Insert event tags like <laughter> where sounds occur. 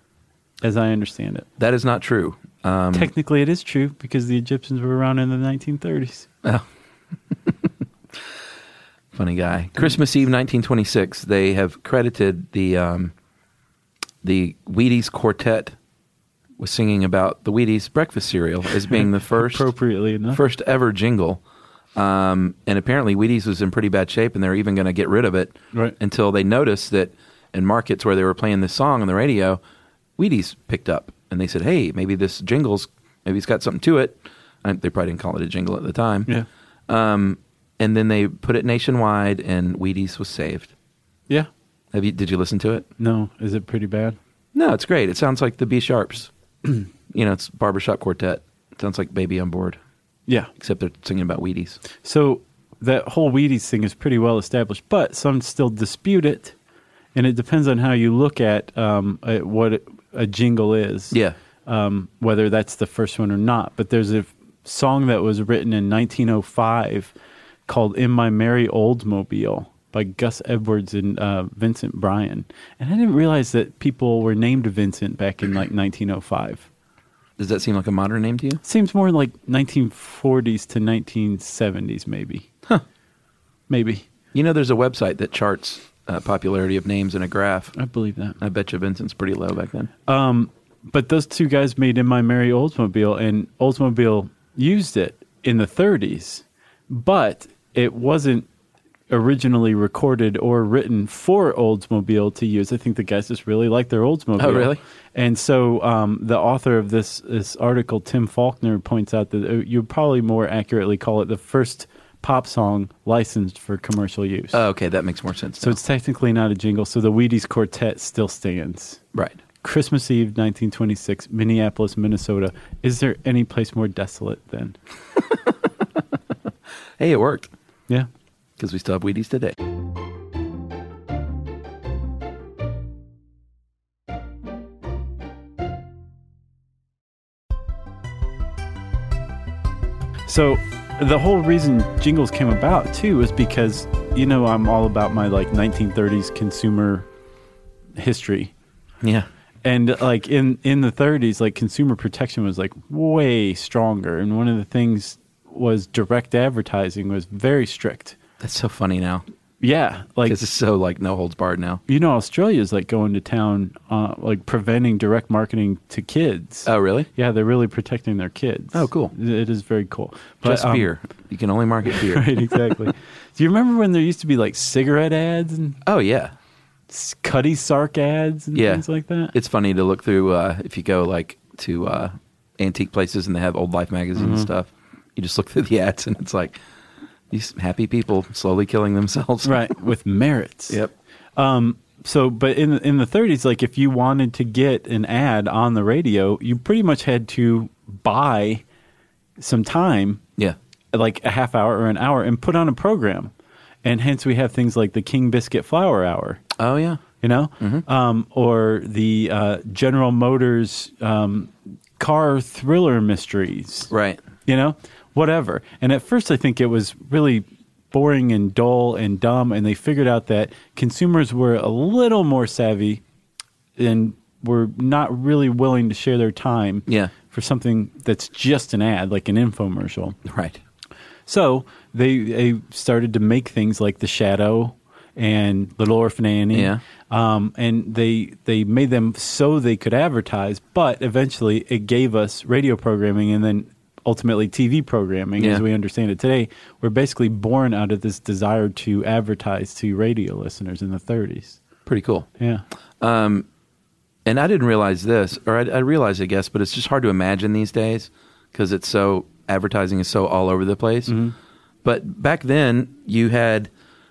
as I understand it. that is not true um Technically, it is true because the Egyptians were around in the 1930s. funny guy. Christmas Eve, nineteen twenty-six. They have credited the um, the Wheaties Quartet was singing about the Wheaties breakfast cereal as being <laughs> the first Appropriately enough. first ever jingle. Um, and apparently, Wheaties was in pretty bad shape, and they're even going to get rid of it Right. until they noticed that in markets where they were playing this song on the radio, Wheaties picked up and they said, "Hey, maybe this jingle's maybe it's got something to it." And they probably didn't call it a jingle at the time. yeah. Um, and then they put it nationwide, and Wheaties was saved. Yeah. Have you? Did you listen to it? No. Is it pretty bad? No, it's great. It sounds like the B <clears throat> sharps. you know, it's barbershop quartet. It sounds like Baby on Board, Yeah. except they're singing about Wheaties. So that whole Wheaties thing is pretty well established, but some still dispute it, and it depends on how you look at, um, at what a jingle is. Yeah. Um, whether that's the first one or not, but there's a f- song that was written in 1905 called "In My Merry Old Mobile" by Gus Edwards and uh, Vincent Bryan, and I didn't realize that people were named Vincent back in like 1905. Does that seem like a modern name to you? Seems more like 1940s to 1970s, maybe. Huh. Maybe. You know, there's a website that charts uh, popularity of names in a graph. I believe that. I bet you Vincent's pretty low back then. But those two guys made In My Merry Oldsmobile, and Oldsmobile used it in the 30s, but it wasn't originally recorded or written for Oldsmobile to use. I think the guys just really liked their Oldsmobile. Oh, really? And so um, the author of this, this article, Tim Faulkner, points out that uh, you'd probably more accurately call it the first pop song licensed for commercial use. Oh, okay, that makes more sense. So now. it's technically not a jingle. So the Wheaties Quartet still stands. right. Christmas Eve, 1926, Minneapolis, Minnesota. Is there any place more desolate than? Hey, it worked Yeah. because we still have Wheaties today. So the whole reason jingles came about too is because you know I'm all about my like 1930s consumer history. Yeah. and like in in the 30s like consumer protection was like way stronger and one of the things was direct advertising was very strict That's so funny now. yeah like This is so like no holds barred now. you know australia's like going to town uh, like preventing direct marketing to kids Oh, really? yeah they're really protecting their kids Oh, cool. it is very cool But, Just um, beer. You can only market beer. <laughs> right exactly do you remember when there used to be like cigarette ads and Oh, yeah. s- cutty sark ads and Yeah. things like that It's funny to look through uh, if you go like to uh, antique places and they have old life magazine Mm-hmm. and stuff. You just look through the ads and it's like these happy people slowly killing <laughs> themselves. right with merits Yep. so but in in the 30s like if you wanted to get an ad on the radio you pretty much had to buy some time Yeah. like a half hour or an hour and put on a program and hence we have things like the king biscuit flour hour Oh, yeah. you know Mm-hmm. um, or the uh, general motors um, car thriller mysteries Right. <laughs> you know, whatever. And at first, I think it was really boring and dull and dumb. And they figured out that consumers were a little more savvy and were not really willing to share their time Yeah. for something that's just an ad, like an infomercial. Right. So they, they started to make things like The Shadow and Little Orphan Annie. Yeah. Um, and they they made them so they could advertise, but eventually it gave us radio programming and then ultimately TV programming Yeah. as we understand it today. We're basically born out of this desire to advertise to radio listeners in the 30s. Pretty cool. Yeah. And I didn't realize this, or I, I realized, I guess, but it's just hard to imagine these days because it's so advertising is so all over the place. But back then, you had